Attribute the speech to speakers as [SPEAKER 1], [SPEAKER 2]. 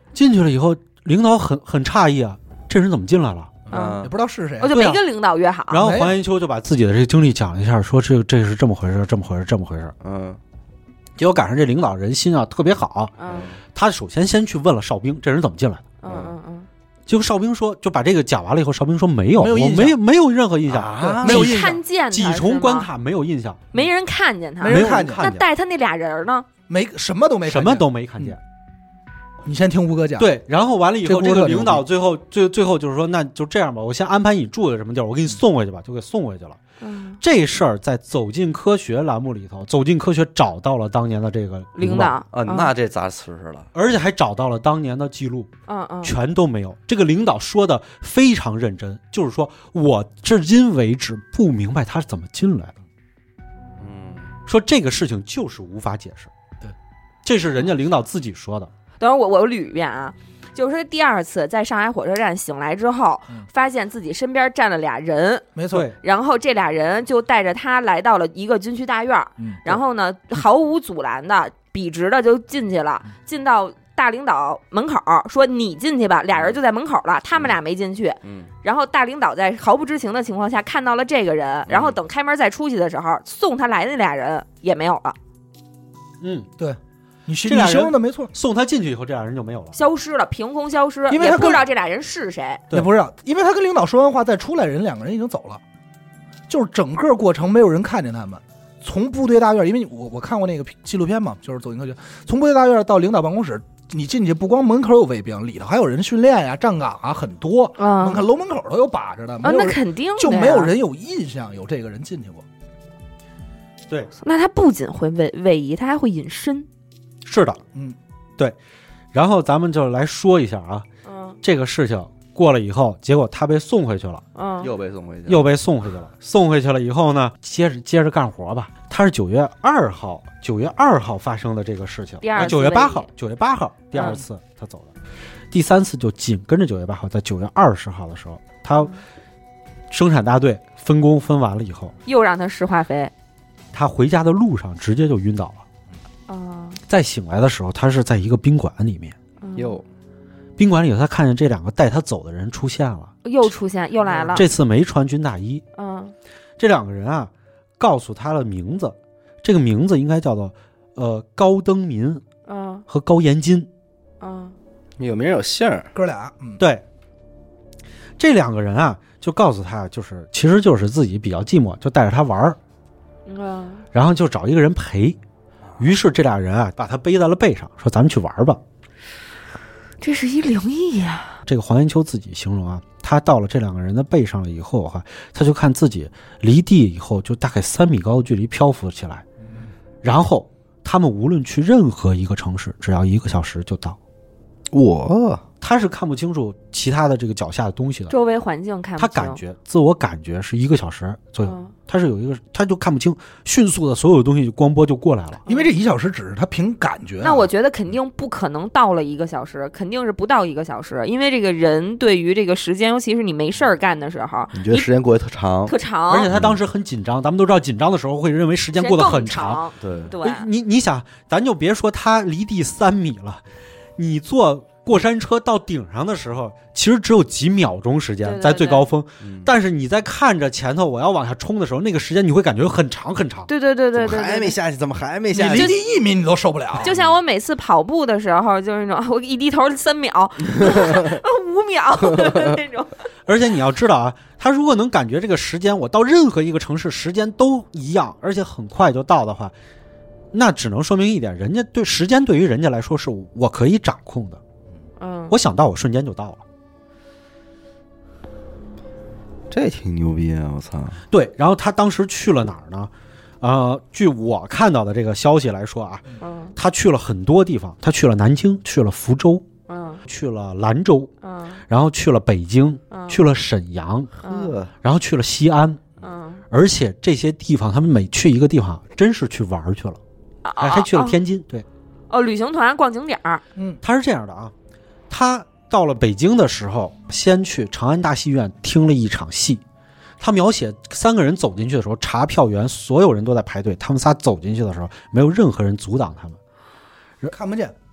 [SPEAKER 1] 进去了以后，领导很很诧异啊，这人怎么进来了？
[SPEAKER 2] 嗯
[SPEAKER 3] 嗯
[SPEAKER 4] 也不知道是谁
[SPEAKER 2] 我。就
[SPEAKER 1] 对
[SPEAKER 2] 没
[SPEAKER 1] 啊
[SPEAKER 2] 跟领导约好。
[SPEAKER 1] 然后
[SPEAKER 4] 没有
[SPEAKER 1] 黄延秋就把自己的这个经历讲了一下，说这这是这么回事，这么回事，这么回事。
[SPEAKER 3] 嗯
[SPEAKER 1] 结果赶上这领导人心啊特别好，
[SPEAKER 2] 嗯
[SPEAKER 1] 他首先先去问了哨兵，这人怎么进来的？
[SPEAKER 2] 嗯嗯嗯，
[SPEAKER 1] 结果哨兵说，就把这个讲完了以后，哨兵说没有，
[SPEAKER 4] 没有
[SPEAKER 1] 我
[SPEAKER 4] 印象
[SPEAKER 1] 没没有任何印象，
[SPEAKER 4] 啊
[SPEAKER 1] 对
[SPEAKER 4] 没有
[SPEAKER 1] 几
[SPEAKER 4] 印象
[SPEAKER 2] 看见
[SPEAKER 1] 几
[SPEAKER 2] 他是
[SPEAKER 1] 重
[SPEAKER 2] 吗
[SPEAKER 1] 关，卡没有印象，
[SPEAKER 2] 没人看见他嗯
[SPEAKER 4] 没。人
[SPEAKER 1] 有
[SPEAKER 4] 看见
[SPEAKER 2] 那
[SPEAKER 1] 看见，
[SPEAKER 2] 带他那俩人呢？
[SPEAKER 4] 没什么都没看见，
[SPEAKER 1] 什么都没看见。
[SPEAKER 4] 你先听吴哥讲。，
[SPEAKER 1] 对，然后完了以后，
[SPEAKER 4] 这
[SPEAKER 1] 这
[SPEAKER 4] 屋
[SPEAKER 1] 个
[SPEAKER 4] 子
[SPEAKER 1] 领导最后最最后就是说，那就这样吧，我先安排你住的什么地儿，我给你送回去吧，就给送回去了。
[SPEAKER 2] 嗯，
[SPEAKER 1] 这事儿在《走进科学》栏目里头，《走进科学》找到了当年的这个
[SPEAKER 2] 领
[SPEAKER 1] 领，
[SPEAKER 2] 导
[SPEAKER 3] 啊，那这砸瓷实了，
[SPEAKER 1] 而且还找到了当年的记录，
[SPEAKER 2] 嗯嗯
[SPEAKER 1] 全都没有。这个领导说的非常认真，就是说我至今为止不明白他是怎么进来的，
[SPEAKER 3] 嗯
[SPEAKER 1] 说这个事情就是无法解释。
[SPEAKER 4] 对，
[SPEAKER 1] 这是人家领导自己说的。
[SPEAKER 2] 等会儿我我捋一遍啊，就是说第二次在上海火车站醒来之后，
[SPEAKER 4] 嗯
[SPEAKER 2] 发现自己身边站了俩人，
[SPEAKER 4] 没错。
[SPEAKER 1] 对，
[SPEAKER 2] 然后这俩人就带着他来到了一个军区大院儿，
[SPEAKER 4] 嗯
[SPEAKER 2] 然后呢毫无阻拦的笔直的就进去
[SPEAKER 4] 嗯
[SPEAKER 2] 了，进到。大领导门口儿说：“你进去吧。”俩
[SPEAKER 4] 嗯
[SPEAKER 2] 人就在门口了，他们俩没进去。
[SPEAKER 3] 嗯
[SPEAKER 2] 然后大领导在毫不知情的情况下看到了这个人，
[SPEAKER 4] 嗯
[SPEAKER 2] 然后等开门再出去的时候，送他来的那俩人也没有了，
[SPEAKER 1] 嗯，
[SPEAKER 4] 你是
[SPEAKER 1] 这
[SPEAKER 4] 你
[SPEAKER 1] 俩人
[SPEAKER 4] 形容的没错，
[SPEAKER 1] 送他进去以后，这俩人就没有了。
[SPEAKER 2] 消失了，凭空消失，
[SPEAKER 4] 因为
[SPEAKER 2] 也
[SPEAKER 4] 他
[SPEAKER 2] 不
[SPEAKER 4] 根
[SPEAKER 2] 知道这俩人是谁。
[SPEAKER 1] 对
[SPEAKER 4] 也不知道，因为他跟领导说完话再出来，人两个人已经走了，就是整个过程没有人看见他们。从部队大院，因为我我看过那个纪录片嘛，就是走进科学，从部队大院到领导办公室，你进去不光门口有卫兵，里头还有人训练呀、站岗啊，很多。
[SPEAKER 2] 嗯
[SPEAKER 4] 你看楼门口都有把着的，没
[SPEAKER 2] 啊，
[SPEAKER 4] 有
[SPEAKER 2] 那
[SPEAKER 4] 人
[SPEAKER 2] 肯定的
[SPEAKER 4] 就
[SPEAKER 2] 呀
[SPEAKER 4] 没有。人有印象有这个人进去过。
[SPEAKER 2] 那他不仅会位位移，他还会隐身。
[SPEAKER 1] 是的，
[SPEAKER 4] 嗯，
[SPEAKER 1] 对。然后咱们就来说一下啊，
[SPEAKER 2] 嗯
[SPEAKER 1] 这个事情过了以后，结果他被送回去了，
[SPEAKER 2] 嗯
[SPEAKER 3] 又被送回去，
[SPEAKER 1] 又被送回去了。送回去了以后呢，接着接着干活吧。他是九月二号，九月二号发生的这个事情，呃
[SPEAKER 2] 第二次
[SPEAKER 1] 九月八号
[SPEAKER 2] 瘟，
[SPEAKER 1] 九月八号第二
[SPEAKER 2] 嗯
[SPEAKER 1] 次他走的，第三次就紧跟着九月八号，在九月二十号的时候，他生产大队分工分完了以后，
[SPEAKER 2] 又让他施化肥。
[SPEAKER 1] 他回家的路上直接就晕倒了。
[SPEAKER 2] 啊，
[SPEAKER 1] 再醒来的时候，他是在一个宾馆里面。
[SPEAKER 2] 嗯
[SPEAKER 3] 又
[SPEAKER 1] 宾馆里头，他看见这两个带他走的人出现了，
[SPEAKER 2] 又出现，又来了。
[SPEAKER 1] 这次没穿军大衣。
[SPEAKER 2] 嗯
[SPEAKER 1] 这两个人啊，告诉他的名字，这个名字应该叫做呃高登民
[SPEAKER 2] 嗯
[SPEAKER 1] 和高延金。
[SPEAKER 2] 嗯
[SPEAKER 3] 有名有姓儿，
[SPEAKER 4] 哥俩，嗯，
[SPEAKER 1] 对，这两个人啊，就告诉他，就是其实就是自己比较寂寞，就带着他玩儿，
[SPEAKER 2] 嗯
[SPEAKER 1] 然后就找一个人陪。于是这俩人啊，把他背在了背上，说：“咱们去玩儿吧。
[SPEAKER 2] 这是一灵异呀。”
[SPEAKER 1] 这个黄延秋自己形容啊，他到了这两个人的背上了以后哈、他就看自己离地以后就大概三米高的距离漂浮起来，然后他们无论去任何一个城市，只要一个小时就到。
[SPEAKER 3] 我
[SPEAKER 1] 他是看不清楚其他的这个脚下的东西的，
[SPEAKER 2] 周围环境看不
[SPEAKER 1] 他
[SPEAKER 2] 清，
[SPEAKER 1] 感觉自我感觉是一个小时左右，
[SPEAKER 2] 嗯
[SPEAKER 1] 他是有一个他就看不清，迅速的所有东西光波就过来了。
[SPEAKER 4] 因为这一小时只是他凭感觉啊、
[SPEAKER 2] 那我觉得肯定不可能到了一个小时，肯定是不到一个小时，因为这个人对于这个时间，尤其是你没事儿干的时候，
[SPEAKER 3] 你觉得时间过得特长？
[SPEAKER 2] 特长，
[SPEAKER 1] 而且他当时很紧张，咱们都知道紧张的时候会认为时间
[SPEAKER 2] 时间
[SPEAKER 1] 过得
[SPEAKER 2] 更
[SPEAKER 1] 很长。
[SPEAKER 2] 长，
[SPEAKER 3] 对，
[SPEAKER 2] 对，
[SPEAKER 1] 哎你你想，咱就别说他离地三米了，你坐过山车到顶上的时候，其实只有几秒钟时间，
[SPEAKER 2] 对对
[SPEAKER 1] 在最高峰。
[SPEAKER 3] 嗯
[SPEAKER 1] 但是你在看着前头我要往下冲的时候，那个时间你会感觉很长很长。
[SPEAKER 2] 对对对对对
[SPEAKER 3] 怎么还没
[SPEAKER 2] 对。
[SPEAKER 3] 下去？怎么还没
[SPEAKER 4] 你
[SPEAKER 3] 下
[SPEAKER 4] 离
[SPEAKER 3] 去？
[SPEAKER 4] 地一米你都受不了，
[SPEAKER 2] 就像我每次跑步的时候，就是那种我一低头三秒、五秒 那种，
[SPEAKER 1] 而且你要知道啊，他如果能感觉这个时间，我到任何一个城市时间都一样，而且很快就到的话，那只能说明一点，人家对时间对于人家来说是我可以掌控的，
[SPEAKER 2] 嗯，
[SPEAKER 1] 我想到我瞬间就到了。
[SPEAKER 3] 这挺牛逼啊！我操，
[SPEAKER 1] 对，然后他当时去了哪儿呢？呃，据我看到的这个消息来说啊，
[SPEAKER 2] 嗯
[SPEAKER 1] 他去了很多地方，他去了南京，去了福州，
[SPEAKER 2] 嗯
[SPEAKER 1] 去了兰州，
[SPEAKER 2] 嗯
[SPEAKER 1] 然后去了北京，
[SPEAKER 2] 嗯，
[SPEAKER 1] 去了沈阳，
[SPEAKER 2] 嗯
[SPEAKER 3] 呵，
[SPEAKER 1] 然后去了西安，
[SPEAKER 2] 嗯，
[SPEAKER 1] 而且这些地方他们每去一个地方，真是去玩儿去了，
[SPEAKER 2] 啊
[SPEAKER 1] 还还去了
[SPEAKER 2] 啊
[SPEAKER 1] 天津。对，
[SPEAKER 2] 哦，旅行团逛景点儿，
[SPEAKER 4] 嗯，
[SPEAKER 1] 他是这样的啊，他到了北京的时候，先去长安大戏院听了一场戏。他描写三个人走进去的时候，查票员所有人都在排队，他们仨走进去的时候，没有任何人阻挡他们。
[SPEAKER 4] 看不见，